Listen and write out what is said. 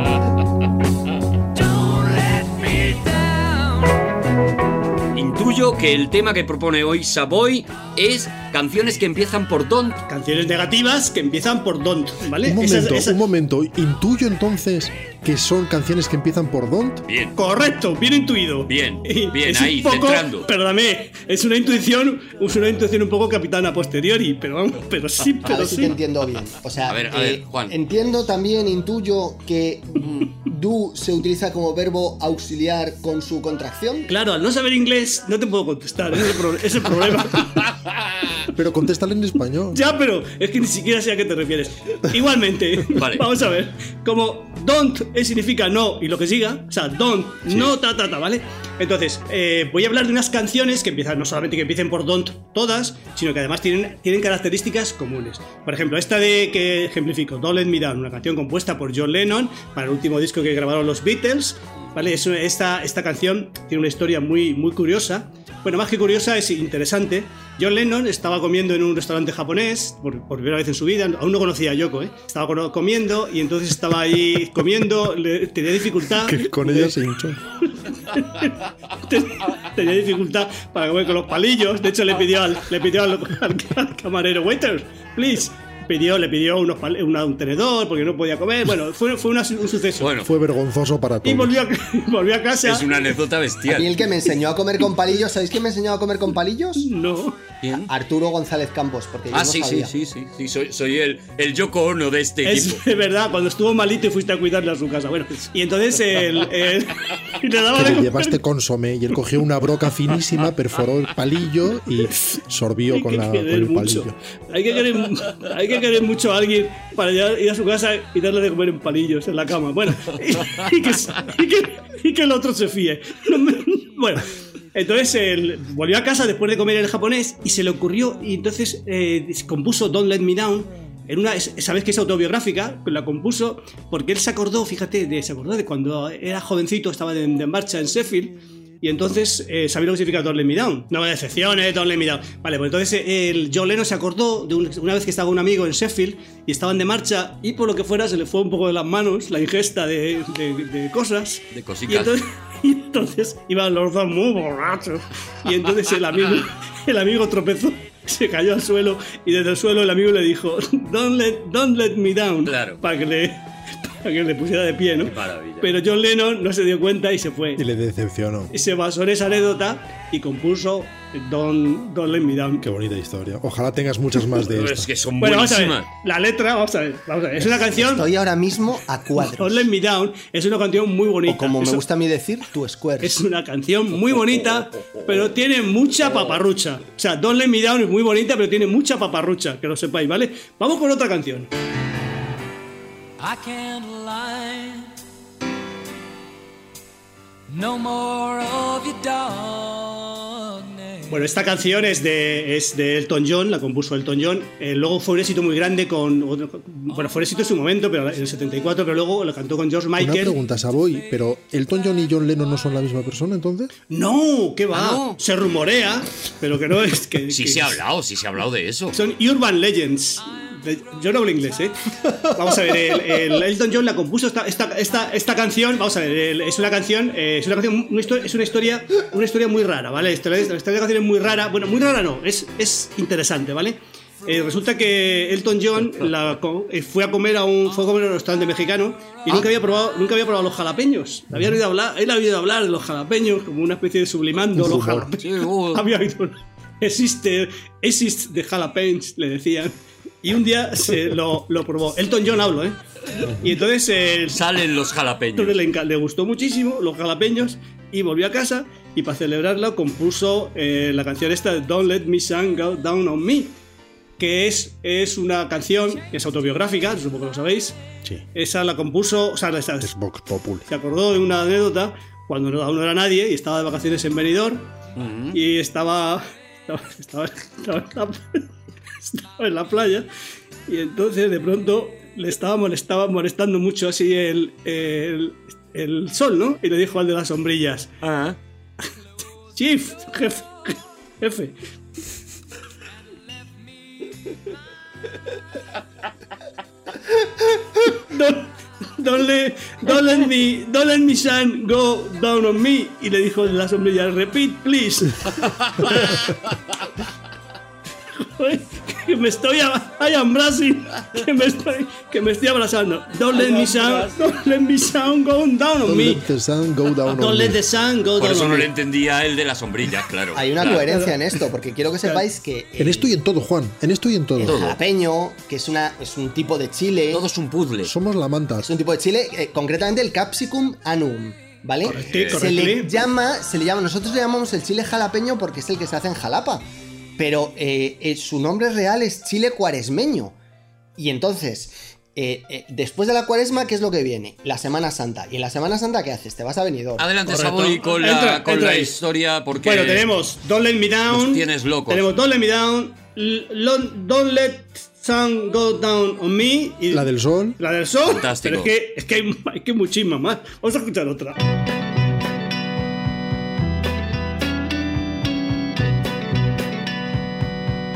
Intuyo que el tema que propone hoy Savoy es canciones que empiezan por Don't. Canciones negativas que empiezan por don't, ¿vale? Un momento, esa- un momento. Intuyo entonces que son canciones que empiezan por Don't. Bien. Correcto, bien intuido. Bien, bien, es un ahí, poco, centrando. Perdóname, es una intuición, es una intuición un poco capitana posteriori, pero vamos, pero sí, A pero ver si te sí. entiendo bien. O sea, A ver, a eh, ver, Juan. entiendo también, intuyo que do se utiliza como verbo auxiliar con su contracción. Claro, al no saber inglés no te puedo contestar, ese es el, problema. Pero contéstale en español. ya, pero es que ni siquiera sé a qué te refieres. Igualmente, Vale. vamos a ver. Como don't eh, significa no y lo que siga, o sea, don't, no, ta, ta, ta, ¿vale? Entonces, eh, voy a hablar de unas canciones que empiezan, no solamente que empiecen por don't todas, sino que además tienen, tienen características comunes. Por ejemplo, esta de que ejemplifico, Don't Let Me Down, una canción compuesta por John Lennon para el último disco que grabaron los Beatles, ¿vale? Es esta, esta canción tiene una historia muy, muy curiosa. Bueno, más que curiosa, es interesante. John Lennon estaba comiendo en un restaurante japonés por, por primera vez en su vida. Aún no conocía a Yoko, ¿eh? Estaba comiendo y entonces estaba ahí comiendo. le- tenía dificultad. Que con ella se hinchó. tenía dificultad para comer con los palillos. De hecho, le pidió al, le pidió al, al- al camarero, waiter, please. Pidió, le pidió unos pal- una- un tenedor porque no podía comer. Bueno, fue, fue una- un suceso. Bueno, Fue vergonzoso para y todos. volvió a, volvió a casa. es una anécdota bestial. el que me enseñó a comer con palillos, ¿sabéis quién me enseñó a comer con palillos? No. ¿Quién? Arturo González Campos, porque yo Ah, no sí, sí, sabía. sí, sí, sí, soy, soy el, el Yoko Ono de este Es equipo. verdad, cuando estuvo malito y fuiste a cuidarle a su casa. Bueno, y entonces el, el- y le daba Que de le llevaste consomé y él cogió una broca finísima, perforó el palillo y sorbió Hay con, que la, con el mucho. palillo. Hay que, querer, hay que querer mucho a alguien para ir a su casa y darle de comer en palillos en la cama. Bueno, y, y que, y que- y que el otro se fíe. No me- bueno, entonces él volvió a casa después de comer el japonés y se le ocurrió y entonces eh, compuso Don't Let Me Down. En una, es- sabes que es autobiográfica, la compuso porque él se acordó, fíjate, de, se acordó de cuando era jovencito, estaba de, de marcha en Sheffield y entonces eh, sabía lo que significa Don't Let Me Down. No me decepciones, Don't Let Me Down. Vale, pues entonces eh, el John Lennon se acordó de un- una vez que estaba un amigo en Sheffield y estaban de marcha y por lo que fuera se le fue un poco de las manos la ingesta de, de- de cosas. De Y cositas. entonces, y entonces iban los dos muy borrachos. Y entonces el amigo, el amigo tropezó, se cayó al suelo y desde el suelo el amigo le dijo, Don't let, don't let me down. Claro. Para que le, para que le pusiera de pie, ¿no? Qué maravilla. Pero John Lennon no se dio cuenta y se fue. Y le decepcionó. Y se basó en esa anécdota y compuso Don't, Don't Let Me Down. Qué bonita historia. Ojalá tengas muchas más de estas. es que son Bueno, vamos a ver. buenísimas. La letra, vamos a ver. Vamos a ver. Es una canción. Estoy ahora mismo a Don't cuadros. Let Me Down es una canción muy bonita. O como me Eso- gusta a mí decir, tu square. Es una canción muy bonita, pero tiene mucha paparrucha. O sea, Don't Let Me Down es muy bonita, pero tiene mucha paparrucha, que lo sepáis, ¿vale? Vamos con otra canción. I can't lie. No more of your darkness. Bueno, esta canción es de, es de Elton John, la compuso Elton John. Eh, luego fue un éxito muy grande con. otro- bueno, fue un éxito en su momento, pero en el 74, pero luego lo cantó con George Una Michael. pregunta, Savoy, pero ¿Elton John y John Lennon no son la misma persona entonces? No, ¿qué va? Ah, no. Se rumorea, pero que no es que. Sí que- se ha hablado, sí se ha hablado de eso. Son Urban Legends. Yo no hablo inglés, ¿eh? Vamos a ver, el, el Elton John la compuso esta, esta, esta, esta canción. Vamos a ver, el- es una canción, eh, es una canción, una histo- es una historia, una historia muy rara, ¿vale? Esta, la historia de la canción es muy rara. Bueno, muy rara no, es, es interesante, ¿vale? Eh, resulta que Elton John la eh, fue a comer a un fue a comer a un restaurante mexicano y nunca había probado nunca había probado los jalapeños. Había oído hablar, él había oído hablar de los jalapeños como una especie de sublimando los jalapeños. Había oído existe existe de jalapeños le decían Y un día se lo, lo probó. Elton John hablo, ¿eh? Y entonces eh, Salen los jalapeños. entonces le, le gustó muchísimo los jalapeños y volvió a casa y para celebrarlo compuso eh, la canción esta de Don't Let Me Sun Go Down on Me, que es, es una canción que es autobiográfica, supongo que lo sabéis. Sí. Esa la compuso, o sea, la- Es Vox Populi. se acordó de una anécdota cuando no- aún no era nadie y estaba de vacaciones en Benidorm y estaba estaba, estaba- estaba estaba en la playa y entonces de pronto le estaba molestaba molestando mucho así el, el, el sol, ¿no? Y le dijo al de las sombrillas, Ah. Chief, jefe, jefe. Don't, don't let, don't let me, don't let me sun go down on me. Y le dijo la sombrilla, repeat, please. Que me estoy, I am Brazil, que me estoy, que me estoy abrazando. Don't let me sun, don't let me sun go down on Don't me. let the sun go down Don't on let me. the sun go Por down eso on no me. le entendía el de las sombrillas, claro. Hay una Claro. coherencia en esto, porque quiero que sepáis que En esto y en todo, Juan. En esto y en todo. el jalapeño, que es, una, es un tipo de chile, Todo es un puzzle. Somos la manta. es un tipo de chile, eh, concretamente el Capsicum annuum, ¿vale? Se le llama, se le llama, nosotros le llamamos el chile jalapeño porque es el que se hace en Jalapa, pero eh, eh, su nombre real es chile cuaresmeño. Y entonces, eh, eh, después de la cuaresma, ¿qué es lo que viene? La Semana Santa. ¿Y en la Semana Santa qué haces? Te vas a Benidorm. Adelante. Savoy, con la, Entra, con entra la historia, porque. Bueno, tenemos Don't Let Me Down. Tienes locos. Tenemos Don't Let Me Down. Don't Let Sun Go Down on Me. Y La del sol. La del sol. Fantástico. Pero es que, es que hay, hay que muchísimas más. Vamos a escuchar otra.